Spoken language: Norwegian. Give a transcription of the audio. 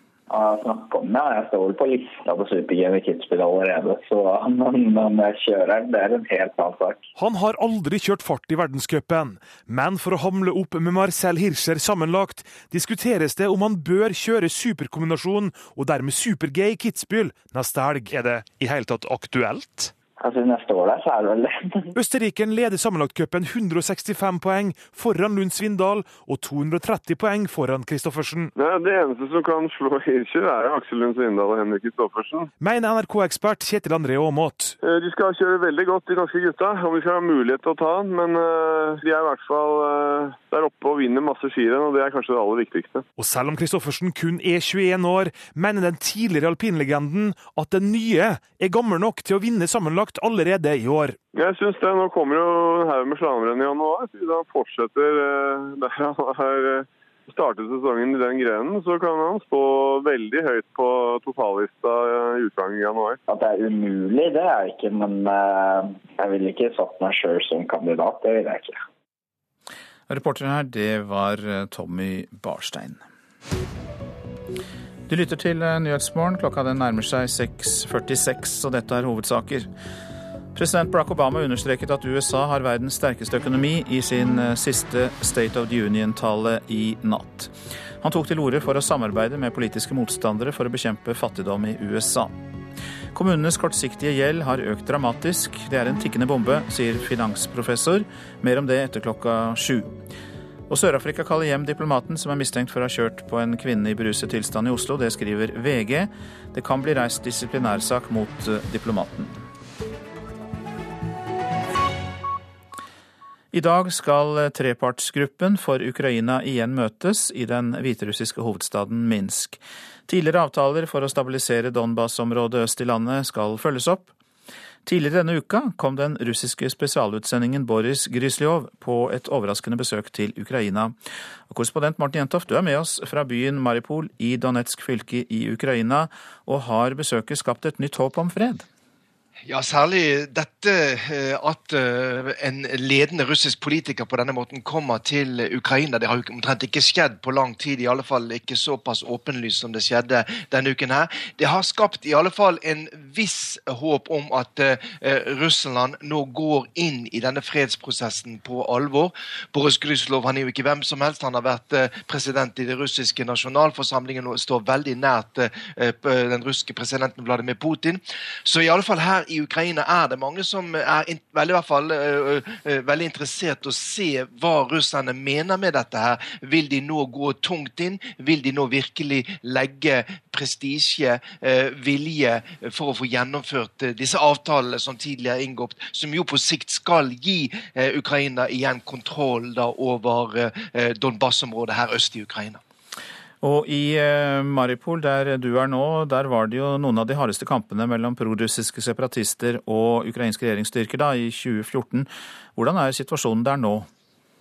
snakke om det. Jeg står vel på lista på Super-G i Kitzbühel allerede, så men, jeg kjører det er en helt annen sak. Han har aldri kjørt fart i verdenscupen, men for å hamle opp med Marcel Hirscher sammenlagt, diskuteres det om han bør kjøre superkombinasjon og dermed Super-G i Kitzbühel neste helg. Er det i hele tatt aktuelt? Altså Neste år der, så er det vel Østerrikeren leder sammenlagtcupen 165 poeng foran Lund Svindal og 230 poeng foran Kristoffersen. Det, det eneste som kan slå Hirscher, er Aksel Lund Svindal og Henrik Kristoffersen. Mener NRK-ekspert Kjetil André Aamodt. Eh, de skal kjøre veldig godt, de norske gutta, om de skal ha mulighet til å ta den. Men uh, de er i hvert fall uh, der oppe og vinner masse skirenn, og det er kanskje det aller viktigste. Og selv om Kristoffersen kun er 21 år, mener den tidligere alpinlegenden at den nye er gammel nok til å vinne sammenlagt økt allerede i år. Jeg syns det. Nå kommer jo en haug med slalåmrenn i januar. Siden han fortsetter eh, der han har eh, startet sesongen i den grenen, så kan han stå veldig høyt på totallista i utgangen i januar. At det er umulig, det er ikke, men eh, jeg ville ikke satt meg sjøl som kandidat. Det vil jeg ikke. Reporter her, det var Tommy Barstein. Du lytter til Nyhetsmorgen. Klokka den nærmer seg 6.46, og dette er hovedsaker. President Barack Obama understreket at USA har verdens sterkeste økonomi i sin eh, siste State of the Union-tale i natt. Han tok til orde for å samarbeide med politiske motstandere for å bekjempe fattigdom i USA. Kommunenes kortsiktige gjeld har økt dramatisk. Det er en tikkende bombe, sier finansprofessor. Mer om det etter klokka sju. Og Sør-Afrika kaller hjem diplomaten som er mistenkt for å ha kjørt på en kvinne i beruset tilstand i Oslo. Det skriver VG. Det kan bli reist disiplinærsak mot eh, diplomaten. I dag skal eh, trepartsgruppen for Ukraina igjen møtes i den hviterussiske hovedstaden Minsk. Tidligere avtaler for å stabilisere Donbas-området øst i landet skal følges opp. Tidligere denne uka kom den russiske spesialutsendingen Boris Grislyov på et overraskende besøk til Ukraina. Korrespondent Martin Jentoft, du er med oss fra byen Maripol i Donetsk fylke i Ukraina, og har besøket skapt et nytt håp om fred? Ja, særlig dette eh, at eh, en ledende russisk politiker på denne måten kommer til Ukraina. Det har jo omtrent ikke skjedd på lang tid, i alle fall ikke såpass åpenlyst som det skjedde denne uken. her. Det har skapt i alle fall en viss håp om at uh, Russland nå går inn i denne fredsprosessen på alvor. Boris Gryslov han er jo ikke hvem som helst. Han har vært president i den russiske nasjonalforsamlingen og står veldig nært den russiske presidenten Vladimir Putin. Så i alle fall her i Ukraina er det mange som er veldig, hvert fall, veldig interessert i å se hva russerne mener med dette. her. Vil de nå gå tungt inn? Vil de nå virkelig legge prestisje, vilje, for å få gjennomført disse avtalene som tidligere er inngått, som jo på sikt skal gi Ukraina igjen kontroll da over Donbas-området her øst i Ukraina? Og i eh, Maripol, der du er nå, der var det jo noen av de hardeste kampene mellom prorussiske separatister og ukrainske regjeringsstyrker da, i 2014. Hvordan er situasjonen der nå?